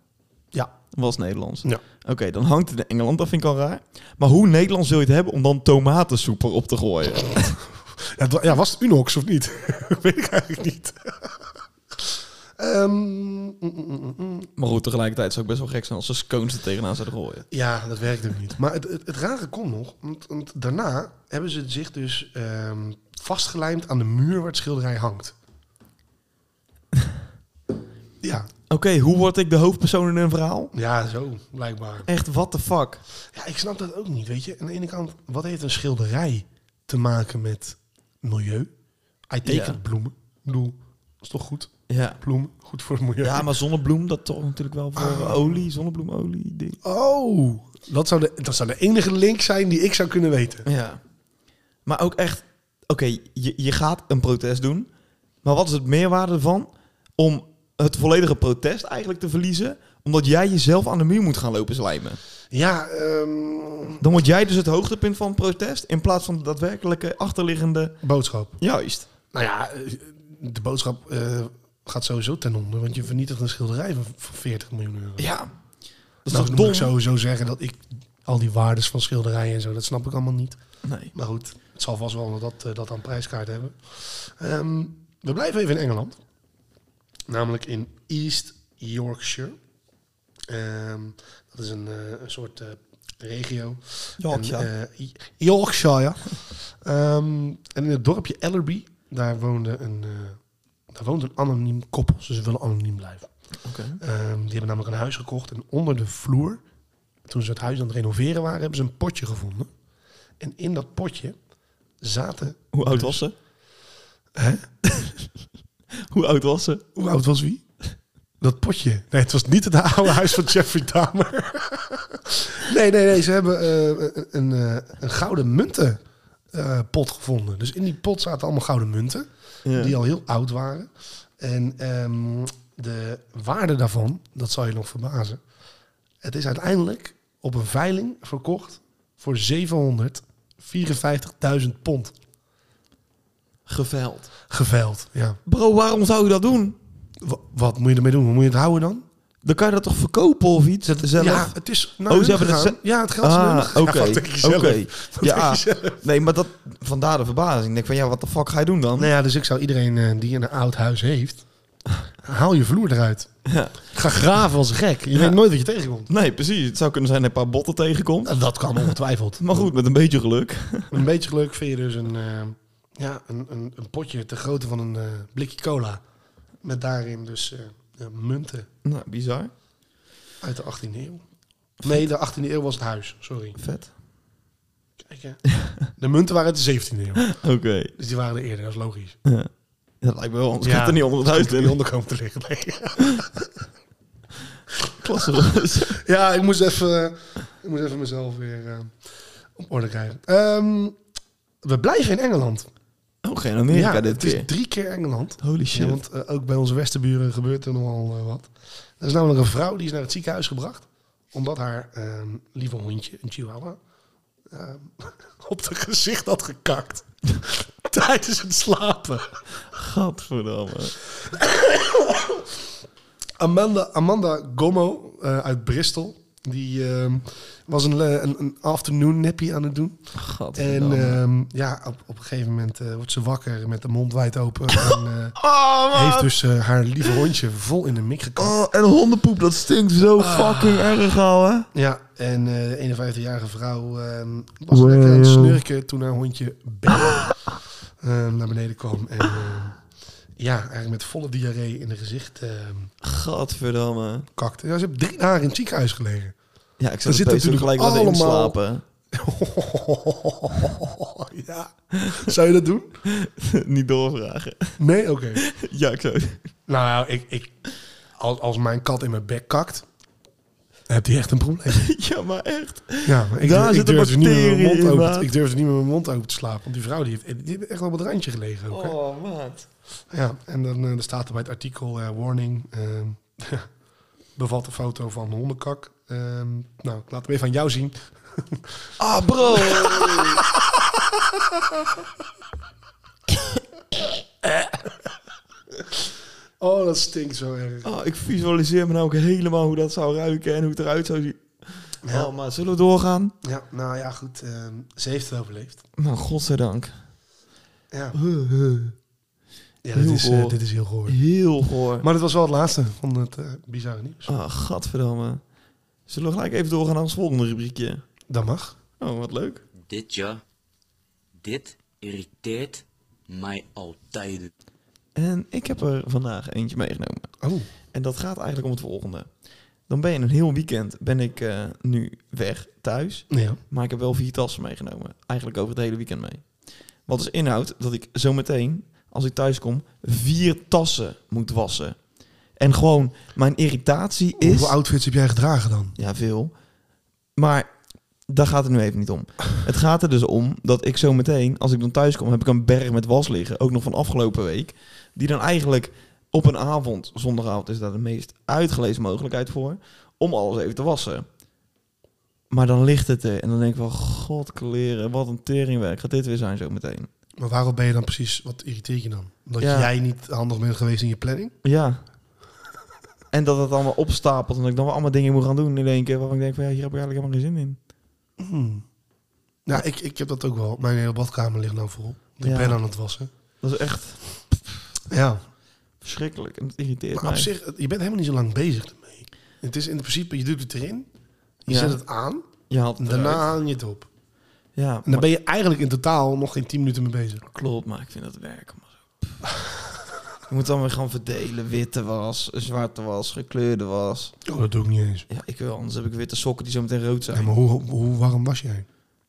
Ja. Was Nederlands. Ja. Oké, dan hangt het in Engeland, dat vind ik al raar. Maar hoe Nederlands wil je het hebben om dan tomatensoep erop te gooien? Ja, het wa- ja, was het Unox of niet? Weet ik eigenlijk niet. Ehm, mm, mm, mm, mm. Maar goed, tegelijkertijd zou ik best wel gek zijn als ze scones er tegenaan zouden gooien. Ja, dat werkt ook niet. Maar het, het, het rare komt nog. Want, want daarna hebben ze zich dus ehm, vastgelijmd aan de muur waar het schilderij hangt. Ja, Oké, hoe word ik de hoofdpersoon in een verhaal? ja, zo blijkbaar. Echt, what the fuck? Ja, ik snap dat ook niet, weet je. Aan de ene kant, wat heeft een schilderij te maken met milieu? Hij tekent Ja. bloemen. Ik bedoel, dat is toch goed? Ja. Bloemen, goed voor het milieu. Ja, maar zonnebloem, dat toch natuurlijk wel voor eh, olie, zonnebloemolie. Ding. Oh, dat zou, de, dat zou de enige link zijn die ik zou kunnen weten. Ja. Maar ook echt, oké, je, je gaat een protest doen, maar wat is het meerwaarde ervan om het volledige protest eigenlijk te verliezen, omdat jij jezelf aan de muur moet gaan lopen slijmen? Ja, ehm, Dan word jij dus het hoogtepunt van het protest in plaats van de daadwerkelijke achterliggende. boodschap. Juist. Nou ja, eh, de boodschap eh, gaat sowieso ten onder, want je vernietigt een schilderij van, van 40 miljoen euro. Ja. Dat is nou, dan toch dom? moet ik sowieso zeggen dat ik al die waardes van schilderijen en zo, dat snap ik allemaal niet. Nee. Maar goed, het zal vast wel dat, eh, dat aan prijskaart hebben. Ehm, we blijven even in Engeland. Namelijk in East Yorkshire. Ehm, dat is een, eh, een soort eh, regio. Yorkshire. En, eh, I- Yorkshire. Ehm, en in het dorpje Ellerby, daar woonde een, eh, daar woont een anoniem koppel. Dus ze willen anoniem blijven. Oké. Ehm, die hebben namelijk een huis gekocht en onder de vloer, toen ze het huis aan het renoveren waren, hebben ze een potje gevonden. En in dat potje zaten. Hoe oud dus- was ze? Hoe oud was ze? Hoe oud was wie? Dat potje. Nee, het was niet het oude huis van Jeffrey Dahmer. nee, nee, nee. Ze hebben eh, een, een, eh, een gouden munten. eh, pot gevonden. Dus in die pot zaten allemaal gouden munten. Ja. die al heel oud waren. En ehm, de waarde daarvan, dat zal je nog verbazen. Het is uiteindelijk op een veiling verkocht voor 754.000 pond Geveld. geveild. Ja. Bro, waarom zou je dat doen? Wa- wat moet je ermee doen? Moet je het houden dan? Dan kan je dat toch verkopen of iets? Zelf? Ja, het is naar Oh, hun ze hebben het gegaan. Ja, het geld is naar hun Ah, gegaan. Ja, oké. wat denk je zelf? Oké. Wat Ja, denk je zelf? nee, maar dat vandaar de verbazing. Ik denk van ja, wat de fuck ga je doen dan? Nou ja, dus ik zou iedereen eh, die een oud huis heeft, haal je vloer eruit. Ja. Ga graven als gek. Je Ja. weet nooit wat je tegenkomt. Nee, precies. Het zou kunnen zijn dat je een paar botten tegenkomt. Dat kan ongetwijfeld. Maar goed, met een beetje geluk. Een beetje geluk vind je dus een, eh, ja, een, een, een potje te grootte van een eh, blikje cola. Met daarin dus eh, ja, munten Nou, bizar. uit de 18e eeuw. Nee, de 18e eeuw was het huis, sorry. Vet. Kijken. De munten waren uit de 17e eeuw. Oké. Dus die waren er eerder, dat is logisch. Dat lijkt me wel, anders Ja. gaat er niet onder het huis Die in. onder komen te liggen. Nee. Klasse. Ja, ik moest even, ik moest even mezelf weer eh, op orde krijgen. Ehm, we blijven in Engeland. Oh, geen Amerika ja, dit het is keer. drie keer Engeland. Holy Ja, shit. want eh, ook bij onze westerburen gebeurt er nogal eh, wat. Er is namelijk een vrouw die is naar het ziekenhuis gebracht. Omdat haar ehm, lieve hondje, een chihuahua, ehm, op het gezicht had gekakt. Tijdens het slapen. Gadverdamme. Amanda, Amanda Gommo eh, uit Bristol. Die ehm, was een, le- een, een afternoon nappy aan het doen. En Gadverdamme. ehm, ja, op, op een gegeven moment eh, wordt ze wakker met de mond wijd open. En eh, oh, man. heeft dus eh, haar lieve hondje vol in de mik gekakt. Oh, en hondenpoep, dat stinkt zo fucking erg, ouwe. Ja, en eh, de 51-jarige vrouw ehm, was lekker aan het snurken toen haar hondje Bella ehm, naar beneden kwam. En ehm, ja, eigenlijk met volle diarree in haar gezicht ehm, Gadverdamme. kakte. Ja, ze heeft drie dagen in het ziekenhuis gelegen. Ja, ik Er zou zit het pees ook natuurlijk gelijk laten allemaal- inslapen. ja, zou je dat doen? Niet doorvragen. Nee? Oké. Ja, ik zou... Nou, ik, ik, als, als mijn kat in mijn bek kakt, heb die echt een probleem. Ja, maar echt. Ja, maar ik, Daar durf- ik zit een durfde niet met mijn bacterie mond in, open. maat. ik durfde niet met mijn mond open te slapen. Want die vrouw die heeft, die heeft echt wel op het randje gelegen. Ook, hè. Oh, maat. Ja, en dan eh, er staat er bij het artikel eh, warning. ehm, bevat een foto van hondenkak. Ehm, nou, ik laat hem even aan jou zien. Ah, bro. Oh, dat stinkt zo erg. Ah, ik visualiseer me nou ook helemaal hoe dat zou ruiken en hoe het eruit zou zien. Ja. Oh, maar zullen we doorgaan? Ja, nou ja, goed. ehm, ze heeft het overleefd. Nou, godzijdank. Ja, Huh, huh. ja Heel dit, is, eh, goor. dit is heel goor. Heel goor. Maar dat was wel het laatste van het eh, bizarre nieuws. Ah, gadverdamme. Zullen we gelijk even doorgaan naar ons volgende rubriekje? Dat mag. Oh, wat leuk. Dit ja, dit irriteert mij altijd. En ik heb er vandaag eentje meegenomen. Oh, En dat gaat eigenlijk om het volgende. Dan ben je een heel weekend, ben ik eh, nu weg thuis. ja. Maar ik heb wel vier tassen meegenomen. Eigenlijk over het hele weekend mee. Wat dus inhoudt dat ik zometeen, als ik thuis kom, vier tassen moet wassen. En gewoon, mijn irritatie is... Hoeveel outfits heb jij gedragen dan? Ja, veel. Maar daar gaat het nu even niet om. Het gaat er dus om dat ik zo meteen, als ik dan thuis kom, heb ik een berg met was liggen. Ook nog van afgelopen week. Die dan eigenlijk op een avond, zondagavond is daar de meest uitgelezen mogelijkheid voor, om alles even te wassen. Maar dan ligt het er en dan denk ik van, god kleren, wat een teringwerk. Gaat dit weer zijn zo meteen? Maar waarom ben je dan precies, wat irriteert je dan? Omdat Ja. jij niet handig bent geweest in je planning? Ja. En dat het allemaal opstapelt en dat ik dan wel allemaal dingen moet gaan doen in één keer. Waarvan ik denk van, ja, hier heb ik eigenlijk helemaal geen zin in. Nou, ik, ik heb dat ook wel. Mijn hele badkamer ligt nou vol. Want Ik Ja. ben aan het wassen. Dat is echt Ja, verschrikkelijk en dat irriteert maar mij. op zich, je bent helemaal niet zo lang bezig ermee. Het is in principe, je doet het erin, je Ja. zet het aan, Je haalt en het daarna eruit. hang je het op. Ja, En maar- dan ben je eigenlijk in totaal nog geen 10 minuten mee bezig. klopt, maar ik vind dat werken. Maar zo. Pff. Je moet dan weer gaan verdelen. Witte was, zwarte was, gekleurde was. Oh, dat doe ik niet eens. Ja, ik wil. Anders heb ik witte sokken die zo meteen rood Ja, zijn. maar hoe, hoe warm was jij?